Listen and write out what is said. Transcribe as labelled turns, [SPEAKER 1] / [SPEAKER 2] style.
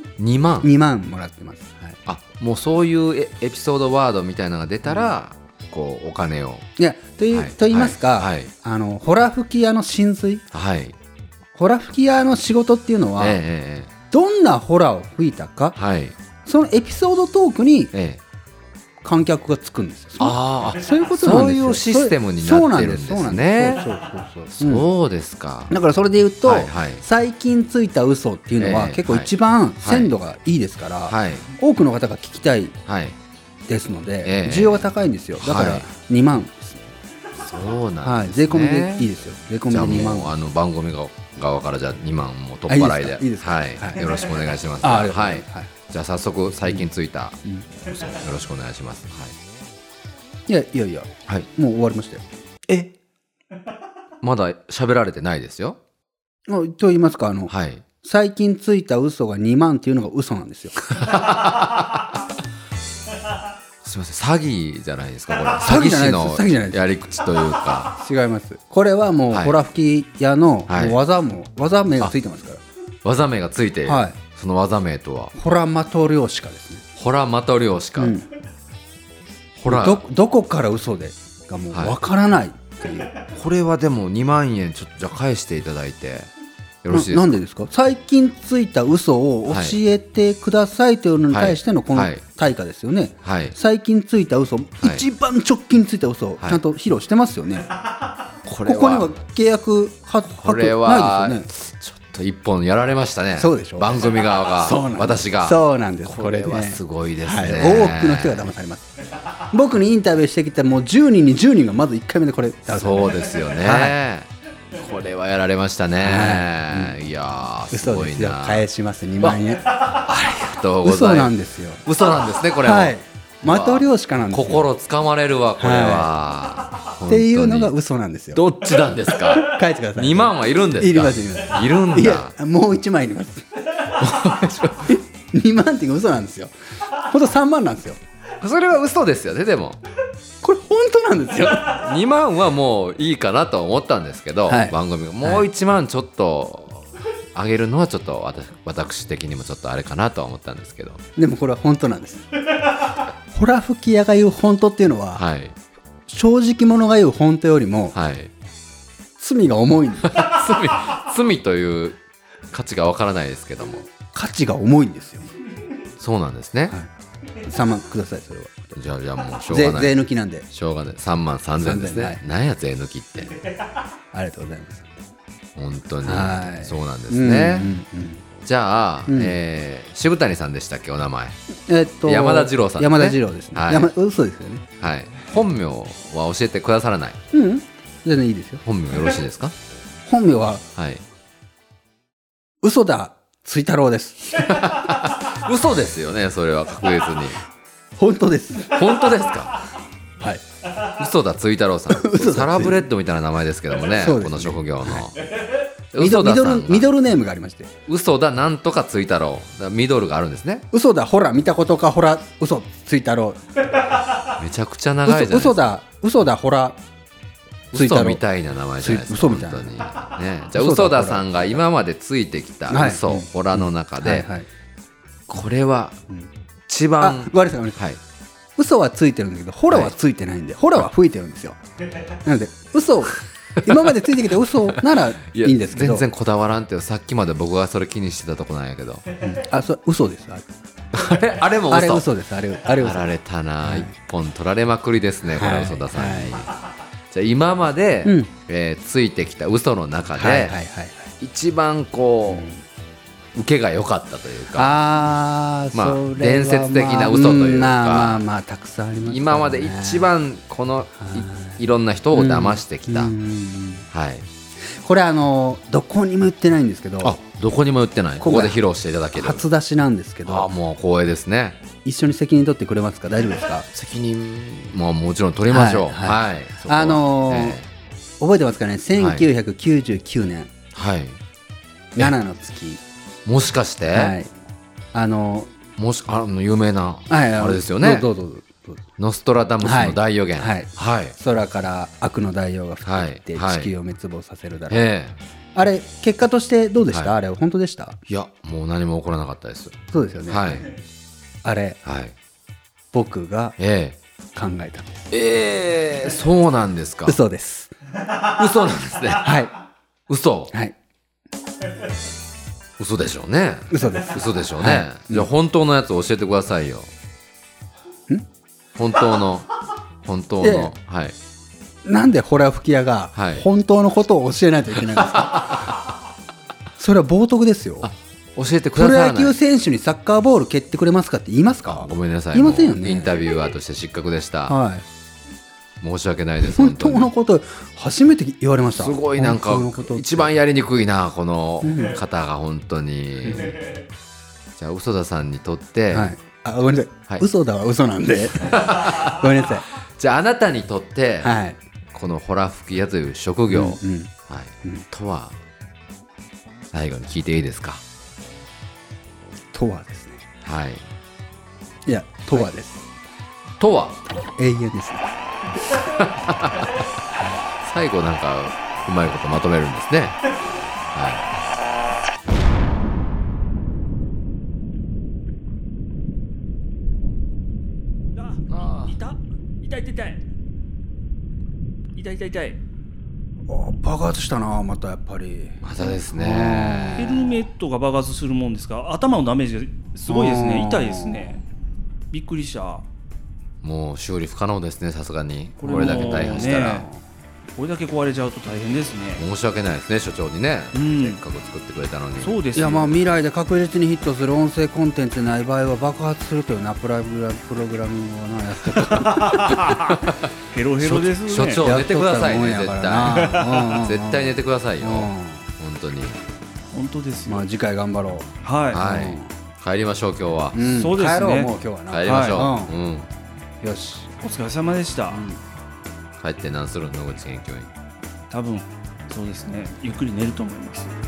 [SPEAKER 1] 2万
[SPEAKER 2] 2万もらってます、はい、
[SPEAKER 1] あもうそういうエエピソードワードみたいなのが出たら、こうお金を
[SPEAKER 2] いやという、
[SPEAKER 1] はい
[SPEAKER 2] と言いますか、
[SPEAKER 1] はいはい
[SPEAKER 2] あのホラ吹き屋の真髄
[SPEAKER 1] はい
[SPEAKER 2] ホラ吹き屋の仕事っていうのは、
[SPEAKER 1] ええええ
[SPEAKER 2] どんなホラを吹いたか
[SPEAKER 1] はい
[SPEAKER 2] そのエピソードトークに
[SPEAKER 1] ええ
[SPEAKER 2] 観客がつくんですよそ
[SPEAKER 1] ああ
[SPEAKER 2] うそういうことなん
[SPEAKER 1] そう
[SPEAKER 2] です
[SPEAKER 1] い
[SPEAKER 2] よ
[SPEAKER 1] うシステムになってるんです
[SPEAKER 2] そうそうなん
[SPEAKER 1] ね
[SPEAKER 2] ですそうなんですそうそうそうそううん
[SPEAKER 1] そうですか、
[SPEAKER 2] だからそれで言うと、
[SPEAKER 1] はいはい
[SPEAKER 2] 最近ついた嘘っていうのは
[SPEAKER 1] ええ
[SPEAKER 2] 結構一番鮮度がいいですから、
[SPEAKER 1] はい
[SPEAKER 2] 多くの方が聞きたい
[SPEAKER 1] はい
[SPEAKER 2] ですの
[SPEAKER 1] え
[SPEAKER 2] で、
[SPEAKER 1] え
[SPEAKER 2] 需要が高いんですよだか
[SPEAKER 1] は
[SPEAKER 2] ら
[SPEAKER 1] い
[SPEAKER 2] 2万ですね
[SPEAKER 1] そう
[SPEAKER 2] は
[SPEAKER 1] ないんです、
[SPEAKER 2] 税
[SPEAKER 1] ね
[SPEAKER 2] 込みでいいですよ税込み
[SPEAKER 1] じ
[SPEAKER 2] で
[SPEAKER 1] ゃあも
[SPEAKER 2] 2万
[SPEAKER 1] う
[SPEAKER 2] は
[SPEAKER 1] あの番組側側からじゃあ2万もう取
[SPEAKER 2] あ
[SPEAKER 1] っ
[SPEAKER 2] いい
[SPEAKER 1] 払い
[SPEAKER 2] ですか
[SPEAKER 1] で
[SPEAKER 2] いいですか
[SPEAKER 1] はい
[SPEAKER 2] はい
[SPEAKER 1] よろしくお願いします
[SPEAKER 2] あありがと
[SPEAKER 1] は
[SPEAKER 2] うござい
[SPEAKER 1] い
[SPEAKER 2] ますはい
[SPEAKER 1] じゃあ早速最近ついた、
[SPEAKER 2] うんうん
[SPEAKER 1] 嘘よろしくお願いします
[SPEAKER 2] いやいやいや
[SPEAKER 1] はい、はい、
[SPEAKER 2] もう終わりましたよ
[SPEAKER 1] えまだ喋られてないですよ
[SPEAKER 2] もうと言いますかあの、
[SPEAKER 1] はい
[SPEAKER 2] 最近ついた嘘が2万っていうのが嘘な んですよ
[SPEAKER 1] すいません詐欺じゃないですかこれ
[SPEAKER 2] 詐欺じゃないです詐欺じゃないです
[SPEAKER 1] やり口というか
[SPEAKER 2] 違いますこれはもう、
[SPEAKER 1] はい
[SPEAKER 2] ホラ吹き屋の、
[SPEAKER 1] はい
[SPEAKER 2] もう技も技名がついてますから
[SPEAKER 1] 技名がついている、
[SPEAKER 2] はい
[SPEAKER 1] その技名とは
[SPEAKER 2] ホラマト漁師かですね
[SPEAKER 1] ホラマトリョーシカ、
[SPEAKER 2] うん
[SPEAKER 1] ホラ
[SPEAKER 2] どどこから嘘でがもう
[SPEAKER 1] はい
[SPEAKER 2] わからないっていう、
[SPEAKER 1] これはでも2万円ちょっとじゃあ返していただいてよろしいですか
[SPEAKER 2] ななんでですか最近ついた嘘を教えてくださいというのに対してのこの
[SPEAKER 1] はい
[SPEAKER 2] 対価ですよね、
[SPEAKER 1] はい
[SPEAKER 2] 最近ついた嘘、一番直近ついた嘘をち
[SPEAKER 1] はい
[SPEAKER 2] ゃんと披露してますよね、
[SPEAKER 1] こ
[SPEAKER 2] ここには契約は
[SPEAKER 1] こ
[SPEAKER 2] は
[SPEAKER 1] れは
[SPEAKER 2] ないですよね
[SPEAKER 1] ちょっと一本やられましたね
[SPEAKER 2] そうでしょ
[SPEAKER 1] 番組側が
[SPEAKER 2] そうなんです
[SPEAKER 1] 私が
[SPEAKER 2] そうなんです
[SPEAKER 1] これ
[SPEAKER 2] これ
[SPEAKER 1] は
[SPEAKER 2] ね
[SPEAKER 1] すごいです
[SPEAKER 2] はい、
[SPEAKER 1] ね、
[SPEAKER 2] 多くの人が騙されます僕にインタビューしてきたもう10人に10人がまず1回目でこれ騙され
[SPEAKER 1] そうですよね、
[SPEAKER 2] は
[SPEAKER 1] これはやられましたね、いやーす
[SPEAKER 2] 嘘
[SPEAKER 1] ご
[SPEAKER 2] で
[SPEAKER 1] い
[SPEAKER 2] すよ
[SPEAKER 1] な
[SPEAKER 2] 返します2万円
[SPEAKER 1] ありがとうご
[SPEAKER 2] 嘘
[SPEAKER 1] ざい
[SPEAKER 2] な
[SPEAKER 1] ま
[SPEAKER 2] ん
[SPEAKER 1] す
[SPEAKER 2] ですよ
[SPEAKER 1] 嘘なんですねこれは、
[SPEAKER 2] はいマト漁師かなんですよ
[SPEAKER 1] 心つかまれるわこれは、
[SPEAKER 2] っていうのが
[SPEAKER 1] 本
[SPEAKER 2] 嘘なんですよ
[SPEAKER 1] 当にどっちなんです か
[SPEAKER 2] 書いてください
[SPEAKER 1] 2万はいるんですか
[SPEAKER 2] いりますいりま
[SPEAKER 1] いるんだ
[SPEAKER 2] いやもう1枚いります 2万っていうか嘘なんですよほんと3万なんですよ
[SPEAKER 1] それは嘘ですよねでも
[SPEAKER 2] これ本当なんですよは
[SPEAKER 1] 2万はもういいかなと思ったんですけど、
[SPEAKER 2] はい
[SPEAKER 1] 番組がもう1万ちょっと上げるのはちょっと私私的にもちょっとあれかなとは思ったんですけど
[SPEAKER 2] いでもこれは本当なんですホラ吹き屋が言う本当っていうのは、
[SPEAKER 1] はい
[SPEAKER 2] 正直者が言う本当よりも
[SPEAKER 1] はい
[SPEAKER 2] 罪が重いんです
[SPEAKER 1] 罪罪という価値がわからないですけども
[SPEAKER 2] 価値が重いんですよ
[SPEAKER 1] そうなんですね、
[SPEAKER 2] 3万くださいそれは
[SPEAKER 1] じゃあじゃあもうしょう
[SPEAKER 2] 税
[SPEAKER 1] がない
[SPEAKER 2] 税抜きなんで
[SPEAKER 1] しょうがない3万3000ですね、
[SPEAKER 2] 3000はい
[SPEAKER 1] なんや税抜きって
[SPEAKER 2] ありがとうございます
[SPEAKER 1] 本当に
[SPEAKER 2] はい
[SPEAKER 1] そうなんですね、
[SPEAKER 2] うんうんうん
[SPEAKER 1] じゃあ、
[SPEAKER 2] うん
[SPEAKER 1] えー渋谷さんでしたっけお名前
[SPEAKER 2] えっと
[SPEAKER 1] 山田二郎さんですね
[SPEAKER 2] 山田二郎ですね、
[SPEAKER 1] はい
[SPEAKER 2] 山嘘ですよね
[SPEAKER 1] はい本名は教えてくださらない
[SPEAKER 2] うん全然いいですよ
[SPEAKER 1] 本名よろしいですか
[SPEAKER 2] 本名は
[SPEAKER 1] はい
[SPEAKER 2] 嘘だつい太郎です。
[SPEAKER 1] 嘘ですよねそれは確 実に
[SPEAKER 2] 本当です。
[SPEAKER 1] 本当ですか
[SPEAKER 2] はい。
[SPEAKER 1] 嘘だつい太郎さ
[SPEAKER 2] 嘘だ
[SPEAKER 1] んサラブレッドみたいな名前ですけどもね
[SPEAKER 2] そうですね
[SPEAKER 1] この職業の
[SPEAKER 2] ミド
[SPEAKER 1] 嘘だ
[SPEAKER 2] ミド
[SPEAKER 1] さ
[SPEAKER 2] ル
[SPEAKER 1] んが
[SPEAKER 2] ミドルネームがありまして。
[SPEAKER 1] 嘘だなんとかつい太郎だからミドルがあるんですね
[SPEAKER 2] 嘘だ、ほら、見たことか、ほら、嘘、ついたろう。
[SPEAKER 1] めちゃくちゃ長いじゃな
[SPEAKER 2] 嘘
[SPEAKER 1] いですか
[SPEAKER 2] 嘘だ、嘘だ、ほら、つい
[SPEAKER 1] 嘘
[SPEAKER 2] たろう
[SPEAKER 1] み。たいな名前じゃないですか
[SPEAKER 2] 嘘みたいな
[SPEAKER 1] 本当にね、じゃあ
[SPEAKER 2] 嘘だ
[SPEAKER 1] 嘘田さんが今までついてき
[SPEAKER 2] は
[SPEAKER 1] た
[SPEAKER 2] い
[SPEAKER 1] 嘘、
[SPEAKER 2] うん
[SPEAKER 1] ホラの中で、
[SPEAKER 2] はいはい。
[SPEAKER 1] これは
[SPEAKER 2] ん
[SPEAKER 1] 一
[SPEAKER 2] あ
[SPEAKER 1] 番、、
[SPEAKER 2] 悪いです悪いです
[SPEAKER 1] はい、
[SPEAKER 2] 嘘はついてるんだけど、ホラはついてないんで、ホラは吹いてるんですよ。なので、嘘、今までついてきた嘘ならいいんですけど、
[SPEAKER 1] 全然こだわらんってよさっきまで僕がそれ気にしてたとこなんやけ ど
[SPEAKER 2] あ、そう嘘です。あ
[SPEAKER 1] あれあれも
[SPEAKER 2] あれ
[SPEAKER 1] 嘘
[SPEAKER 2] 嘘です。あれ、あれ
[SPEAKER 1] やら
[SPEAKER 2] 嘘。
[SPEAKER 1] れたな、一本取られまくりですねこ
[SPEAKER 2] は
[SPEAKER 1] れ
[SPEAKER 2] い
[SPEAKER 1] 嘘田さんに、じゃあ今まで、
[SPEAKER 2] うん
[SPEAKER 1] えーついてきた嘘の中で、
[SPEAKER 2] はいはいはいはい。
[SPEAKER 1] 一番こう、受けが良かったというか
[SPEAKER 2] あー
[SPEAKER 1] まあ
[SPEAKER 2] それは
[SPEAKER 1] 伝説的な嘘というか
[SPEAKER 2] まあうんまあまあたくさんありますからね
[SPEAKER 1] 今まで一番このいいろんな人を騙してきた、
[SPEAKER 2] うんうんうん
[SPEAKER 1] はい
[SPEAKER 2] これあのどこにも言ってないんですけど
[SPEAKER 1] あどこにも売ってない
[SPEAKER 2] こ
[SPEAKER 1] こ
[SPEAKER 2] こ
[SPEAKER 1] こ
[SPEAKER 2] で
[SPEAKER 1] で披露していただける
[SPEAKER 2] 初出しなんですけ
[SPEAKER 1] あ
[SPEAKER 2] ど
[SPEAKER 1] もう光栄ですね
[SPEAKER 2] 一緒に責任取ってくれますか大丈夫ですか
[SPEAKER 1] 責任ももちろん取りましょう
[SPEAKER 2] は
[SPEAKER 1] は
[SPEAKER 2] い
[SPEAKER 1] い、そこは
[SPEAKER 2] あのー
[SPEAKER 1] え
[SPEAKER 2] 覚えてますかね1999年
[SPEAKER 1] えはい
[SPEAKER 2] 7の月
[SPEAKER 1] もしかして、
[SPEAKER 2] はいあの
[SPEAKER 1] もしあの有名な、
[SPEAKER 2] はい
[SPEAKER 1] あれですよね
[SPEAKER 2] どうぞどうぞどうぞ
[SPEAKER 1] ノストラダムスの大予言
[SPEAKER 2] はい
[SPEAKER 1] はい、
[SPEAKER 2] 空から悪の大王が降ってきて
[SPEAKER 1] はいはい
[SPEAKER 2] 地球を滅亡させるだろう
[SPEAKER 1] ええ
[SPEAKER 2] あれ結果としてどうでした
[SPEAKER 1] は
[SPEAKER 2] あれ本当でした
[SPEAKER 1] いやもう何も起こらなかったです
[SPEAKER 2] そうですよね
[SPEAKER 1] はい
[SPEAKER 2] あれ
[SPEAKER 1] はい
[SPEAKER 2] 僕が
[SPEAKER 1] ええ
[SPEAKER 2] 考えたんです
[SPEAKER 1] ええそうなんですか
[SPEAKER 2] 嘘です
[SPEAKER 1] 嘘なんですね
[SPEAKER 2] はい
[SPEAKER 1] 嘘
[SPEAKER 2] はい
[SPEAKER 1] 嘘でしょうね
[SPEAKER 2] 嘘です
[SPEAKER 1] 嘘でしょうね、
[SPEAKER 2] は
[SPEAKER 1] じゃあ本当のやつ教えてくださいよ本当の本当
[SPEAKER 2] ええ
[SPEAKER 1] のはい
[SPEAKER 2] なんでホラ吹き屋が
[SPEAKER 1] はい
[SPEAKER 2] 本当のことを教えないといけないんですか、 それは冒涜ですよ
[SPEAKER 1] 教えてく
[SPEAKER 2] プ
[SPEAKER 1] だ
[SPEAKER 2] ロ
[SPEAKER 1] さら
[SPEAKER 2] 野
[SPEAKER 1] ない
[SPEAKER 2] 球選手にサッカーボール蹴ってくれますかって言いますか
[SPEAKER 1] ごめんなさい
[SPEAKER 2] 言いませんよね
[SPEAKER 1] もうインタビュアーとして失格でした、
[SPEAKER 2] はい
[SPEAKER 1] 申し訳ないです
[SPEAKER 2] 本
[SPEAKER 1] 本当
[SPEAKER 2] 当
[SPEAKER 1] に
[SPEAKER 2] のこと初めて言われました
[SPEAKER 1] すごいなんか
[SPEAKER 2] 本当のことって
[SPEAKER 1] 一番やりにくいなこの方が本当にじゃあ嘘田さんにとって、
[SPEAKER 2] はいあごめんなさい、
[SPEAKER 1] はい
[SPEAKER 2] 嘘だは嘘なんで ごめんなさ
[SPEAKER 1] じゃああなたにとって、
[SPEAKER 2] いはい
[SPEAKER 1] このホラ吹き屋という職業、
[SPEAKER 2] うんうん
[SPEAKER 1] はいとは最後に聞いていいですか
[SPEAKER 2] とはですね
[SPEAKER 1] はい
[SPEAKER 2] いやとはです、
[SPEAKER 1] とは
[SPEAKER 2] 永遠ですね
[SPEAKER 1] 最後なんかうまいことまとめるんですね。は
[SPEAKER 3] あいた痛い痛い痛い痛い痛い痛い
[SPEAKER 2] あ爆発したなまたやっぱり
[SPEAKER 1] い。またです
[SPEAKER 3] ヘル
[SPEAKER 1] ね。
[SPEAKER 3] メットが爆発するもんですか頭のダメージがすごいです
[SPEAKER 2] あ
[SPEAKER 3] ね
[SPEAKER 2] ー
[SPEAKER 3] 痛いですねびっくりした
[SPEAKER 1] もう修理不可能ですね。さすがに
[SPEAKER 3] れ
[SPEAKER 1] これだけ大破したら
[SPEAKER 3] もうねこれだけ壊れちゃうと大変ですね
[SPEAKER 1] 申し訳ないですね所長にね。
[SPEAKER 3] うん
[SPEAKER 1] せっかく作ってくれたのに。
[SPEAKER 3] そうです
[SPEAKER 2] いや
[SPEAKER 3] よ
[SPEAKER 2] まあ未来で確実にヒットする音声コンテンツでない場合は爆発するというなプラグラプログラミングをなや ってた
[SPEAKER 3] ヘロヘロですね
[SPEAKER 1] 所所長
[SPEAKER 2] や
[SPEAKER 1] 寝
[SPEAKER 2] ってと
[SPEAKER 1] く
[SPEAKER 2] っ
[SPEAKER 1] だ
[SPEAKER 2] た
[SPEAKER 1] さ
[SPEAKER 2] ら
[SPEAKER 1] い
[SPEAKER 2] もん
[SPEAKER 1] ね
[SPEAKER 2] や
[SPEAKER 1] 絶
[SPEAKER 2] から
[SPEAKER 1] 対。
[SPEAKER 2] な
[SPEAKER 1] 絶対寝てくださいよ。
[SPEAKER 2] うん
[SPEAKER 1] 本当に。
[SPEAKER 3] 本当ですよ、
[SPEAKER 2] まあ次回頑張ろ
[SPEAKER 3] はい、
[SPEAKER 1] はい。帰りましょう今日は
[SPEAKER 2] う、う。ん
[SPEAKER 3] そうですね
[SPEAKER 2] 帰ろうもう今日は
[SPEAKER 1] 帰りましょ
[SPEAKER 2] は
[SPEAKER 1] う。うん。
[SPEAKER 2] なよし
[SPEAKER 3] お疲れ様でした、
[SPEAKER 1] 帰って何するの野口研究員。
[SPEAKER 3] 多分そうですねゆっくり寝ると思います